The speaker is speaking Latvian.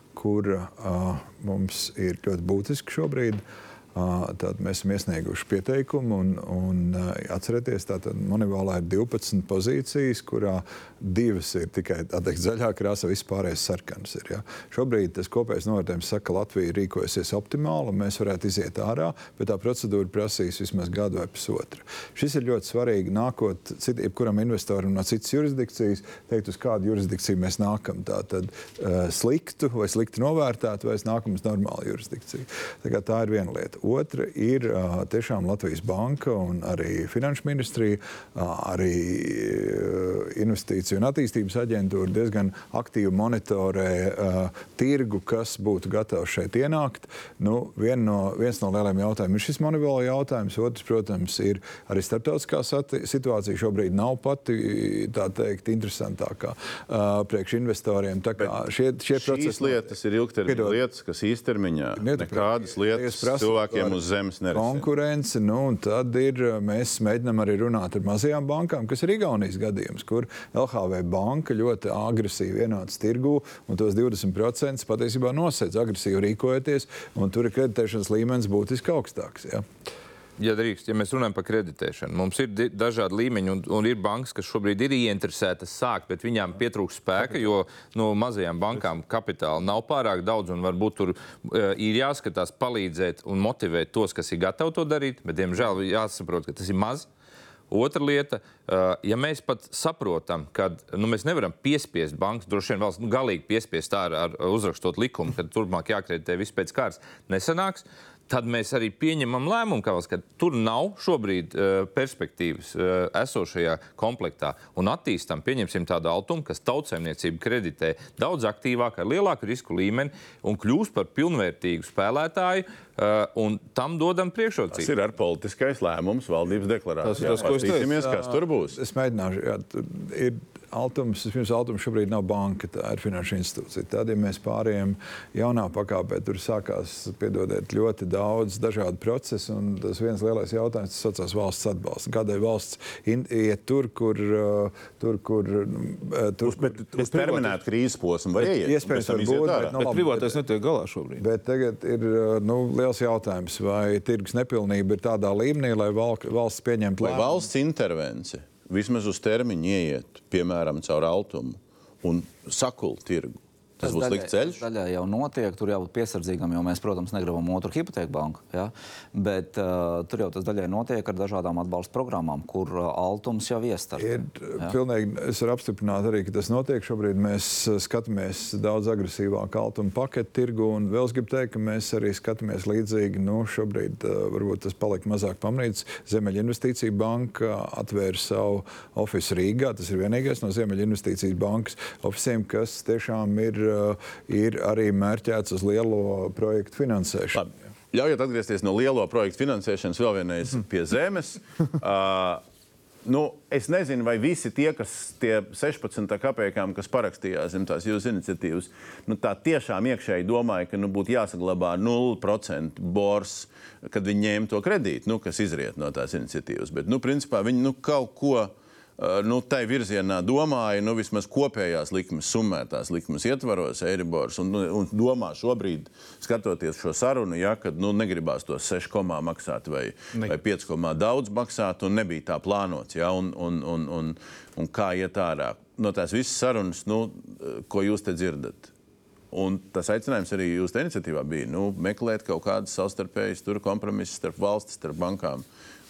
kur uh, mums ir ļoti būtiski šobrīd. Uh, Tad mēs esam iesnieguši pieteikumu, un, un atcerieties, ka Monēvolā ir 12 pozīcijas, kurā divas ir tikai teikt, zaļā krāsa, vispārējais sarkans. Ir, ja. Šobrīd tas kopējais novērtējums saka, ka Latvija rīkojasies optimāli, un mēs varētu iziet ārā, bet tā procedūra prasīs vismaz gadu vai pusotru. Šis ir ļoti svarīgi nākot citam, jebkuram investoram no citas jurisdikcijas, teikt, uz kādu jurisdikciju mēs nākam. Tā tad uh, sliktu vai slikti novērtētu, vai es nākam uz normālu jurisdikciju. Tā, tā ir viena lieta. Otra ir tiešām Latvijas banka un arī Finanšu ministrija, arī Investīciju un attīstības aģentūra diezgan aktīvi monitorē tirgu, kas būtu gatavs šeit ienākt. Nu, vien no, viens no lielajiem jautājumiem ir šis monitola jautājums. Otrs, protams, ir arī starptautiskā situācija. Šobrīd nav pati tā teikt interesantākā priekš investoriem. Tā kā šie, šie Šīs procesi lietas ir ilgtermiņa lietas, kas īstermiņā nekādas lietas Es par uz zemes nerisina. konkurence. Nu, un tad ir, mēs mēģinām arī runāt ar mazajām bankām, kas ir Igaunijas gadījums, kur LHV banka ļoti agresīvi ienāca tirgū un tos 20% patiesībā nosedz agresīvi rīkojoties, un tur ir kreditēšanas līmenis būtiski augstāks. Ja. Ja drīkst, ja mēs runājam par kreditēšanu, mums ir di- dažādi līmeņi, un, un ir bankas, kas šobrīd ir ieinteresētas sākt, bet viņām pietrūkst spēka, jo no mazajām bankām kapitāla nav pārāk daudz, un varbūt tur uh, ir jāskatās, palīdzēt un motivēt tos, kas ir gatavi to darīt, bet, diemžēl, jāsaprot, ka tas ir maz. Otra lieta, uh, ja mēs pat saprotam, ka nu, mēs nevaram piespiest bankas, droši vien valsts nu, galīgi piespiest tā ar, ar uzrakstot likumu, ka turpmāk jākreditē viss pēc kārtas, nesanāks. Tad mēs arī pieņemam lēmumu, ka, ka tur nav šobrīd uh, perspektīvas uh, esošajā komplektā. Un attīstam, pieņemsim tādu altumu, kas tautsēmniecību kreditē daudz aktīvāk, ar lielāku risku līmeni un kļūst par pilnvērtīgu spēlētāju. Uh, un tam dodam Tas priekšrocību. ir ar politiskais lēmums valdības deklarācijā. Tas ir tas, ko es teicu. Kas tur būs. Es mēģināšu. Jā, tur ir Altums, pirms Altums šobrīd nav banka, tā ir finanšu institūcija. Tad, ja mēs pārējām jaunā pakāpē, tur sākās, piedodiet, ļoti daudz dažādu procesu. un Tas viens lielais jautājums, saucās valsts atbalsts. Kādēļ valsts in- iet tur, kur, uh, tur, kur, uh, tur, Bet uz terminētu krīzes posmu var un Iespējams, var būt, bet, nu, Bet privātais netiek galā šobrīd. Bet tagad ir uh, nu, liels jautājums, vai tirgus nepilnība ir tādā līmenī, lai val- valsts pieņemtu Vai lēmumu. valsts intervence vismaz uz termiņu ieiet, piemēram, caur altumu un sakult tirgu. Tas būs slikts ceļš. Tas daļai jau notiek, tur jābūt piesardzīgam, jo mēs, protams, negribam otru hipoteku banku. Ja? Bet uh, tur jau tas daļai notiek ar dažādām atbalsta programmām, kur uh, altums jau iestartē. Ir, pilnīgi, es varu apstiprināt arī, ka tas notiek. Šobrīd mēs uh, skatāmies daudz agresīvāk altuma paketu tirgu, un vēl es gribu teikt, ka mēs arī skatāmies līdzīgi. Nu, šobrīd uh, varbūt tas palika mazāk pamanīts. Ziemeļa investīcija banka atvēra savu oficiālu Rīgā. Tas ir vienīgais no Ziemeļa investīcijas bankas oficiāliem, kas tiešām ir Uh, ir arī mērķēts uz lielo projektu finansēšanu. Labi. Ļaujiet atgriezties no lielo projektu finansēšanas vēl vienreiz pie zemes. Uh, Nu, es nezinu, vai visi tie, kas tie 16 kapekām, kas parakstījās zem tās jūsu iniciatīvas, nu, tā tiešām iekšēji domāja, ka nu, būtu jāsaglabā 0% bors, kad viņi ņēma to kredītu, nu, kas izriet no tās iniciatīvas. Bet, nu, principā, viņi nu, kaut ko Eh, nu, tai virzienā domāju, nu, vismaz kopējās likmes, summētās likmes ietvaros, Eiribors, un, nu, un domā šobrīd, skatoties šo sarunu, ja, kad nu, negribās tos 6 komā maksāt vai, ne. vai 5 komā daudz maksāt, un nebija tā plānots, ja, un, un, un, un, un kā iet ārā. No tās visas sarunas, nu, ko jūs te dzirdat, Un tas aicinājums arī jūsu iniciatīvā bija nu, meklēt kaut kādas savstarpējas kompromisus starp valsts, starp bankām.